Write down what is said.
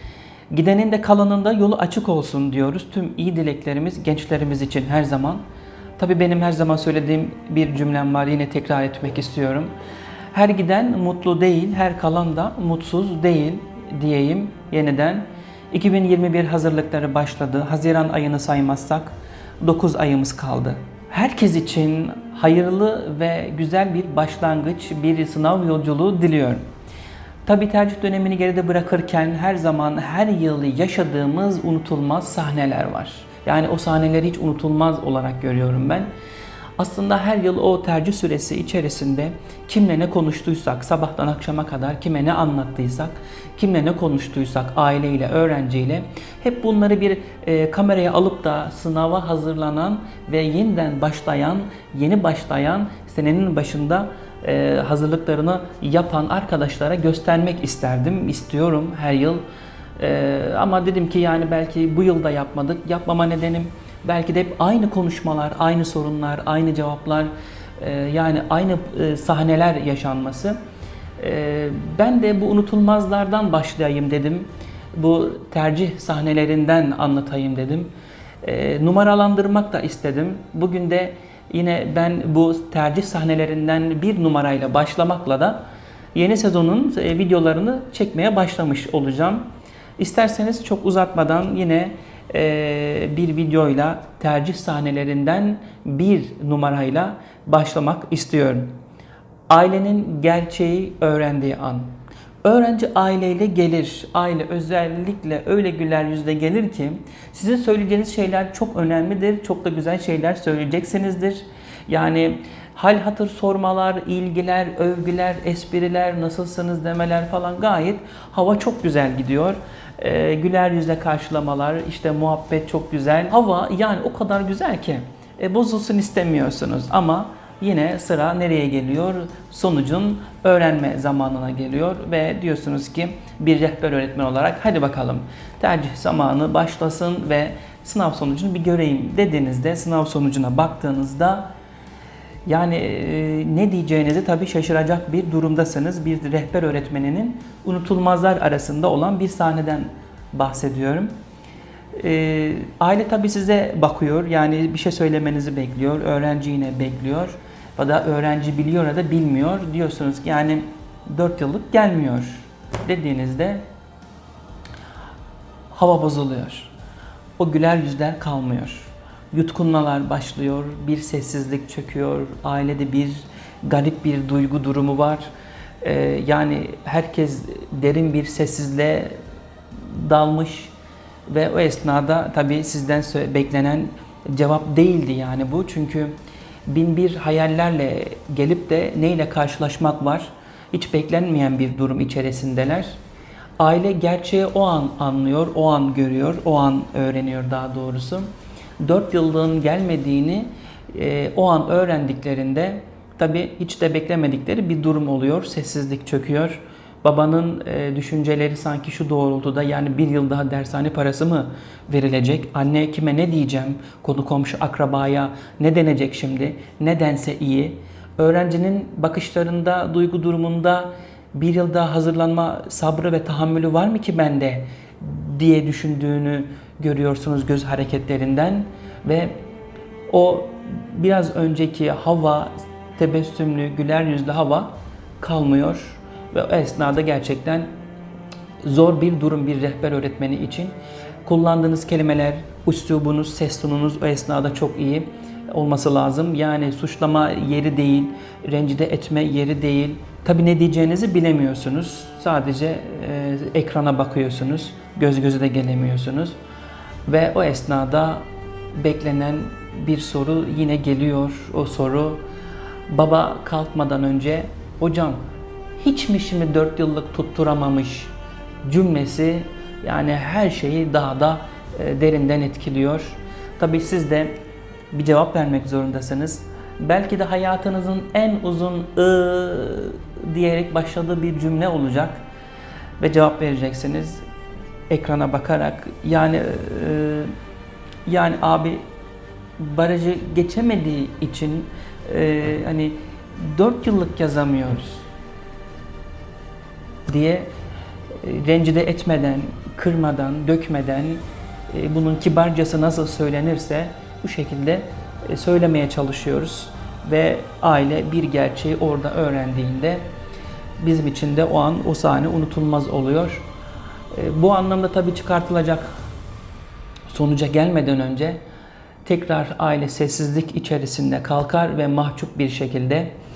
Gidenin de kalanında yolu açık olsun diyoruz. Tüm iyi dileklerimiz gençlerimiz için her zaman. Tabii benim her zaman söylediğim bir cümlem var yine tekrar etmek istiyorum. Her giden mutlu değil, her kalan da mutsuz değil diyeyim yeniden. 2021 hazırlıkları başladı. Haziran ayını saymazsak 9 ayımız kaldı. Herkes için hayırlı ve güzel bir başlangıç, bir sınav yolculuğu diliyorum. Tabi tercih dönemini geride bırakırken her zaman her yıl yaşadığımız unutulmaz sahneler var. Yani o sahneleri hiç unutulmaz olarak görüyorum ben. Aslında her yıl o tercih süresi içerisinde kimle ne konuştuysak, sabahtan akşama kadar kime ne anlattıysak, kimle ne konuştuysak, aileyle, öğrenciyle hep bunları bir e, kameraya alıp da sınava hazırlanan ve yeniden başlayan, yeni başlayan senenin başında e, hazırlıklarını yapan arkadaşlara göstermek isterdim, istiyorum her yıl. E, ama dedim ki yani belki bu yılda yapmadık. Yapmama nedenim belki de hep aynı konuşmalar, aynı sorunlar, aynı cevaplar, e, yani aynı e, sahneler yaşanması. E, ben de bu unutulmazlardan başlayayım dedim. Bu tercih sahnelerinden anlatayım dedim. Numaralandırmak da istedim. Bugün de yine ben bu tercih sahnelerinden bir numarayla başlamakla da yeni sezonun videolarını çekmeye başlamış olacağım. İsterseniz çok uzatmadan yine bir videoyla tercih sahnelerinden bir numarayla başlamak istiyorum. Ailenin gerçeği öğrendiği an. Öğrenci aileyle gelir. Aile özellikle öyle güler yüzle gelir ki sizin söyleyeceğiniz şeyler çok önemlidir. Çok da güzel şeyler söyleyeceksinizdir. Yani hal hatır sormalar, ilgiler, övgüler, espriler, nasılsınız demeler falan gayet hava çok güzel gidiyor. Ee, güler yüzle karşılamalar, işte muhabbet çok güzel. Hava yani o kadar güzel ki e, bozulsun istemiyorsunuz ama yine sıra nereye geliyor? Sonucun öğrenme zamanına geliyor ve diyorsunuz ki bir rehber öğretmen olarak hadi bakalım tercih zamanı başlasın ve sınav sonucunu bir göreyim dediğinizde sınav sonucuna baktığınızda yani e, ne diyeceğinizi tabii şaşıracak bir durumdasınız. Bir rehber öğretmeninin unutulmazlar arasında olan bir sahneden bahsediyorum. E, aile tabii size bakıyor. Yani bir şey söylemenizi bekliyor. Öğrenci yine bekliyor. Ya da öğrenci biliyor ya da bilmiyor. Diyorsunuz ki yani 4 yıllık gelmiyor dediğinizde hava bozuluyor. O güler yüzler kalmıyor yutkunmalar başlıyor, bir sessizlik çöküyor, ailede bir garip bir duygu durumu var. Ee, yani herkes derin bir sessizliğe dalmış ve o esnada tabii sizden beklenen cevap değildi yani bu. Çünkü bin bir hayallerle gelip de neyle karşılaşmak var? Hiç beklenmeyen bir durum içerisindeler. Aile gerçeği o an anlıyor, o an görüyor, o an öğreniyor daha doğrusu. 4 yıllığın gelmediğini e, o an öğrendiklerinde tabi hiç de beklemedikleri bir durum oluyor. Sessizlik çöküyor. Babanın e, düşünceleri sanki şu doğrultuda yani bir yıl daha dershane parası mı verilecek? Anne kime ne diyeceğim? Konu komşu akrabaya ne denecek şimdi? Nedense iyi. Öğrencinin bakışlarında, duygu durumunda bir yıl daha hazırlanma sabrı ve tahammülü var mı ki bende diye düşündüğünü görüyorsunuz göz hareketlerinden ve o biraz önceki hava, tebessümlü, güler yüzlü hava kalmıyor ve o esnada gerçekten zor bir durum bir rehber öğretmeni için. Kullandığınız kelimeler, üslubunuz, ses tonunuz o esnada çok iyi olması lazım. Yani suçlama yeri değil, rencide etme yeri değil. Tabi ne diyeceğinizi bilemiyorsunuz. Sadece e, ekrana bakıyorsunuz. Göz göze de gelemiyorsunuz. Ve o esnada beklenen bir soru yine geliyor. O soru baba kalkmadan önce hocam hiç mi şimdi 4 yıllık tutturamamış cümlesi yani her şeyi daha da e, derinden etkiliyor. Tabii siz de bir cevap vermek zorundasınız. Belki de hayatınızın en uzun ı diyerek başladığı bir cümle olacak ve cevap vereceksiniz ekrana bakarak yani e, yani abi barajı geçemediği için e, hani 4 yıllık yazamıyoruz diye e, rencide etmeden, kırmadan, dökmeden e, bunun kibarcası nasıl söylenirse bu şekilde e, söylemeye çalışıyoruz ve aile bir gerçeği orada öğrendiğinde bizim için de o an o sahne unutulmaz oluyor. E, Bu anlamda tabii çıkartılacak sonuca gelmeden önce tekrar aile sessizlik içerisinde kalkar ve mahcup bir şekilde